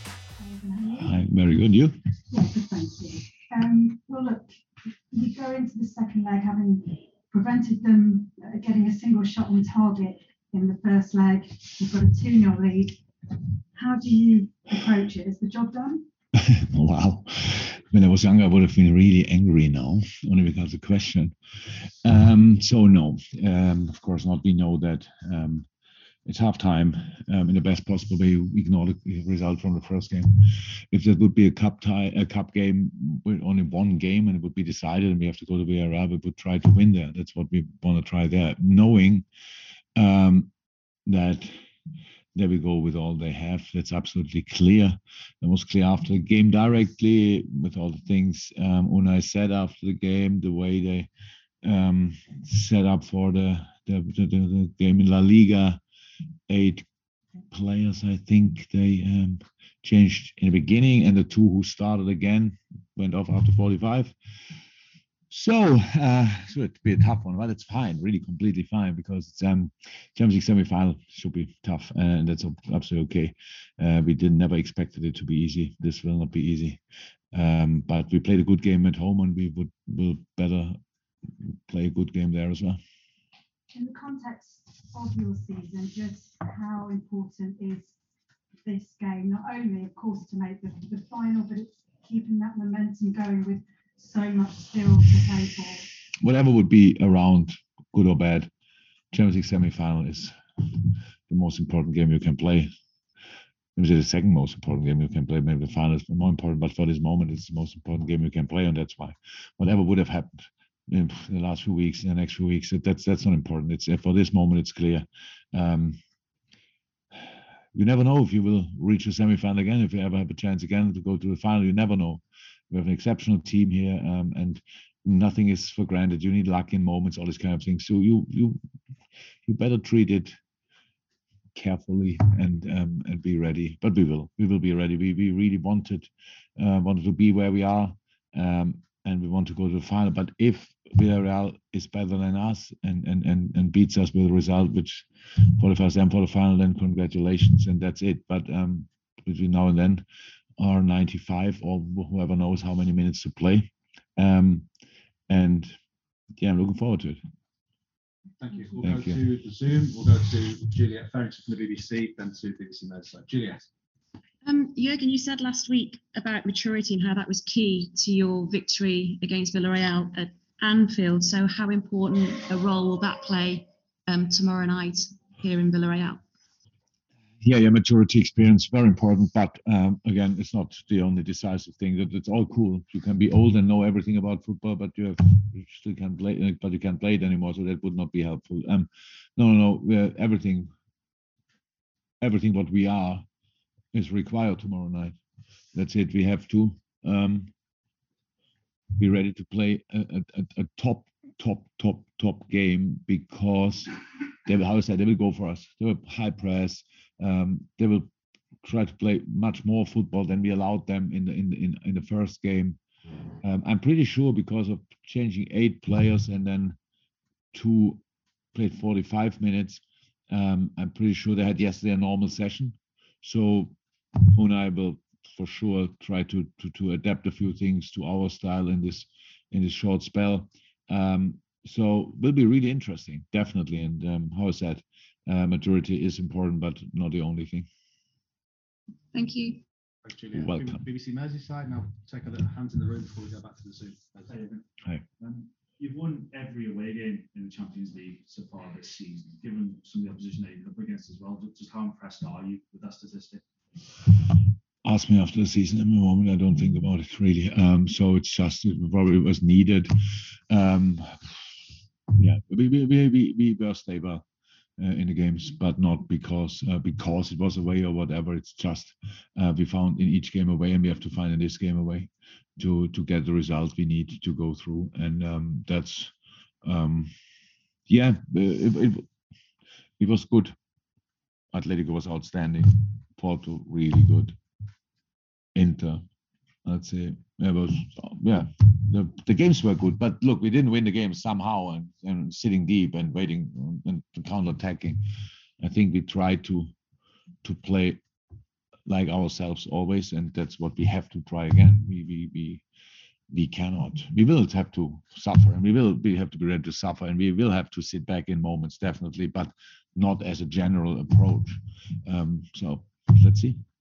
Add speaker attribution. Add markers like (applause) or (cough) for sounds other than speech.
Speaker 1: Hi, very good. You?
Speaker 2: Yeah, good, thank you. Um, well, look, you go into the second leg having prevented them uh, getting a single shot on target in the first leg. You've got a 2 0 lead. How do you approach it? Is the job done? (laughs)
Speaker 1: wow. When I was younger, I would have been really angry now, only because of the question. Um, so, no, um, of course not. We know that um, it's half time um, in the best possible way. We ignore the result from the first game. If that would be a cup tie, a cup game with only one game and it would be decided and we have to go to Villarreal, we would try to win there. That's what we want to try there, knowing um, that there we go with all they have. That's absolutely clear. That was clear after the game directly with all the things um, Unai said after the game, the way they um, set up for the the, the, the game in La Liga. Eight players, I think they um, changed in the beginning, and the two who started again went off after 45. So, uh, so it'd be a tough one, but it's fine, really completely fine because it's um Champions League semi-final should be tough, and that's absolutely okay. Uh, we did never expected it to be easy. This will not be easy, um, but we played a good game at home, and we would will better play a good game there as well.
Speaker 2: In the context of your season, just how important is this game? Not only, of course, to make the, the final, but it's keeping that momentum going with so much still to play for.
Speaker 1: Whatever would be around, good or bad, Champions League semi-final is the most important game you can play. Maybe the second most important game you can play. Maybe the final is more important, but for this moment, it's the most important game you can play, and that's why whatever would have happened in the last few weeks, in the next few weeks, that's that's not important. It's for this moment, it's clear. Um, you never know if you will reach a semi-final again. If you ever have a chance again to go to the final, you never know. We have an exceptional team here, um, and nothing is for granted. You need luck in moments, all this kind of things. So you you you better treat it carefully and um, and be ready. But we will we will be ready. We we really wanted uh, wanted to be where we are, um, and we want to go to the final. But if Villarreal is better than us and and and, and beats us with a result which qualifies them for the final, then congratulations, and that's it. But um, between now and then, or 95 or whoever knows how many minutes to play. Um, and yeah, I'm looking forward to it.
Speaker 3: Thank you. We'll
Speaker 1: Thank
Speaker 3: go
Speaker 1: you.
Speaker 3: to the Zoom. We'll go to Juliet Ferrington from the BBC, then to BBC Merseyside. Juliet.
Speaker 4: Um, Jurgen, you said last week about maturity and how that was key to your victory against Villarreal at Anfield. So, how important a role will that play um, tomorrow night here in Villarreal?
Speaker 1: Yeah, your maturity experience very important, but um, again, it's not the only decisive thing. That it's all cool. You can be old and know everything about football, but you, have, you still can't play, but you can't play it anymore. So that would not be helpful. Um, no, no, no. Everything, everything what we are, is required tomorrow night. That's it. We have to um, be ready to play a, a, a top, top, top, top game because they will, how I said, they will go for us. They will high press. Um, they will try to play much more football than we allowed them in the in in, in the first game. Um, I'm pretty sure because of changing eight players and then two played 45 minutes. Um, I'm pretty sure they had yesterday a normal session. So Unai will for sure try to, to to adapt a few things to our style in this in this short spell. Um, so will be really interesting, definitely. And um, how I said, uh, maturity is important, but not the only thing.
Speaker 4: Thank you.
Speaker 3: Thanks, Juliet.
Speaker 1: Welcome.
Speaker 3: BBC Merseyside. Now take a little hands in the room before we go back to the Zoom.
Speaker 1: Hi.
Speaker 5: Um, you've won every away game in the Champions League so far this season. Given some of the opposition that you've been up against as well, just how impressed are you with that statistic?
Speaker 1: ask me after the season. At the moment, I don't think about it really. Um, so it's just it probably was needed. Um, yeah, we we we we, we were stable in the games, but not because uh, because it was away or whatever. It's just uh, we found in each game away, and we have to find in this game away to to get the result we need to go through, and um, that's um, yeah, it, it, it was good. Atletico was outstanding. Porto really good. Inter I'd say it was yeah. The, the games were good, but look, we didn't win the game somehow and, and sitting deep and waiting and counter attacking. I think we tried to to play like ourselves always, and that's what we have to try again. We we we we cannot. We will have to suffer, and we will we have to be ready to suffer, and we will have to sit back in moments definitely, but not as a general approach. Um, so let's see.